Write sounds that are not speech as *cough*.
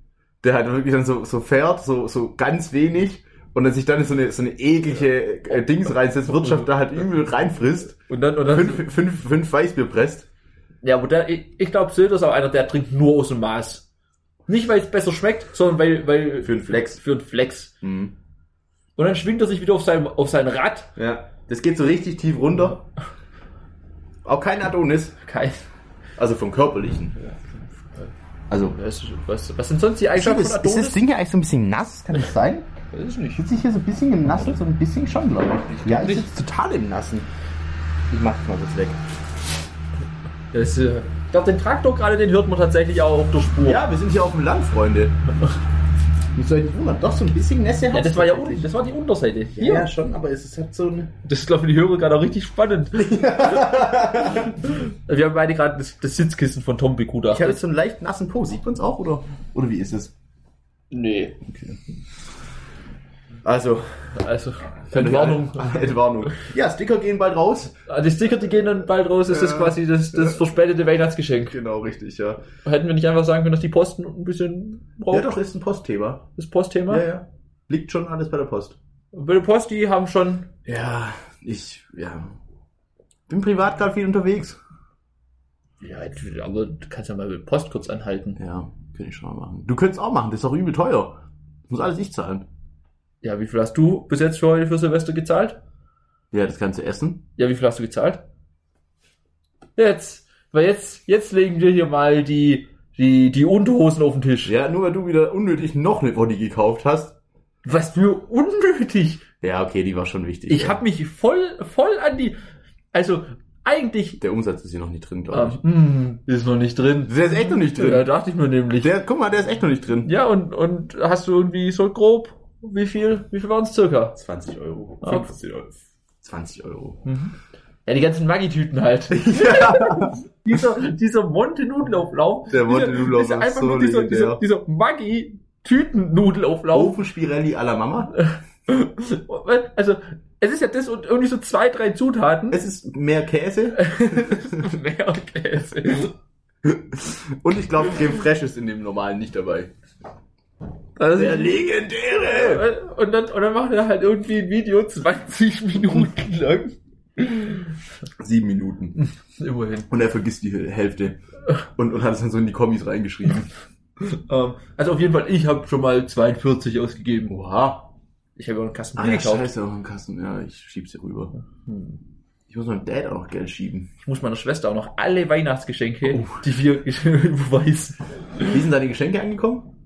Der halt wirklich dann so, so fährt, so, so ganz wenig und dann sich dann in so eine, so eine eklige äh, Dings reinsetzt, Wirtschaft da halt übel reinfrisst, Und dann, und dann, fünf, fünf, fünf Weißbier presst. ja, aber der, ich, ich glaube, Söder ist auch einer, der trinkt nur aus dem Maß. Nicht, weil es besser schmeckt, sondern weil, weil Für einen Flex. Für einen Flex. Und dann schwingt er sich wieder auf seinem, auf sein Rad. Ja. Das geht so richtig tief runter. Auch kein Adonis. Kein, Also vom Körperlichen. Also. was, was, was sind sonst die Ist Eigenschaften das, von ist das Adonis? Ding hier eigentlich so ein bisschen nass? Kann das sein? Weiß ich nicht. Sitze ich hier so ein bisschen im Nassen? So ein bisschen schon, glaube ich. Ja, ich nicht. sitze total im Nassen. Ich mach das mal kurz weg. Das, äh, ich glaube, den Traktor gerade, den hört man tatsächlich auch auf der Spur. Ja, wir sind hier auf dem Land, Freunde. Oh. *laughs* Nicht soll ich nicht wundern. Doch, so ein bisschen Nässe Ja, hat's das war ja un- tatsächlich. das war die Unterseite. Ja, ja, schon, aber es ist halt so ein... Das ist, glaube ich, für die Hörer gerade auch *laughs* richtig spannend. Wir haben beide gerade das, das Sitzkissen von Tom Ich habe begutachtet. jetzt so einen leicht nassen Po. Sieht man's auch, oder? Oder wie ist es? Nee. Also, Also, Entwarnung. *laughs* Entwarnung. Ja, Sticker gehen bald raus. Ah, Die Sticker, die gehen dann bald raus, ist das Ja. quasi das, das verspätete Weihnachtsgeschenk. Genau, richtig, ja. Hätten wir nicht einfach sagen können, dass die Posten ein bisschen braucht, Ja, doch, ist ein Postthema. das Postthema? Ja, ja. Liegt schon alles bei der Post. Bei der Post, die haben schon... Ja, ich, ja. Bin privat gerade viel unterwegs. Ja, aber du kannst ja mal mit Post kurz anhalten. Ja, könnte ich schon mal machen. Du könntest auch machen, das ist doch übel teuer. Das muss alles ich zahlen. Ja, wie viel hast du bis jetzt für heute für Silvester gezahlt? Ja, das ganze Essen. Ja, wie viel hast du gezahlt? Jetzt, weil jetzt, jetzt legen wir hier mal die, die, die Unterhosen auf den Tisch. Ja, nur weil du wieder unnötig noch eine Body gekauft hast. Was für unnötig. Ja, okay, die war schon wichtig. Ich ja. habe mich voll, voll an die, also eigentlich, Der Umsatz ist hier noch nicht drin, glaube ich. ähm, mh, ist noch nicht drin. Der ist echt noch nicht Da drin. dachte ich mir nämlich. Der, guck mal, der ist echt noch nicht drin. ja, und, und hast du irgendwie so grob, wie viel, wie viel waren es circa? 20 Euro. Ah. 15 Euro. 20 Euro. Ja, die ganzen *laughs* Maggi-Tüten halt. dieser, dieser Monte-Nudelauflauf. Der Monte-Nudelauflauf Dieser- ist Ist einfach so nur dieser, dieser, legendär. dieser Maggi-Tüten-Nudelauflauf. Ofen Spirelli à la Mama. Also, es ist ja das und irgendwie so zwei, drei Zutaten. *laughs* Es ist mehr Käse Mehr Käse. und ich glaube Creme Fraiche ist in dem normalen nicht dabei. Also, Der legendäre! Äh, und dann, und dann macht er halt irgendwie ein Video 20 Minuten lang. Sieben Minuten. Immerhin. Und er vergisst die Hälfte. Und, und hat es dann so in die Kommis reingeschrieben. Ähm, also auf jeden Fall, ich habe schon mal 42 ausgegeben. Oha. Ich habe ja auch einen Kasten Ah, Bier ja, gekauft. scheiße, auch im Kasten. Ja, ich schieb's hier rüber. Hm. Ich muss meinem Dad auch noch Geld schieben. Ich muss meiner Schwester auch noch alle Weihnachtsgeschenke, Oh. die wir *laughs* überweisen. Wie sind deine Geschenke angekommen?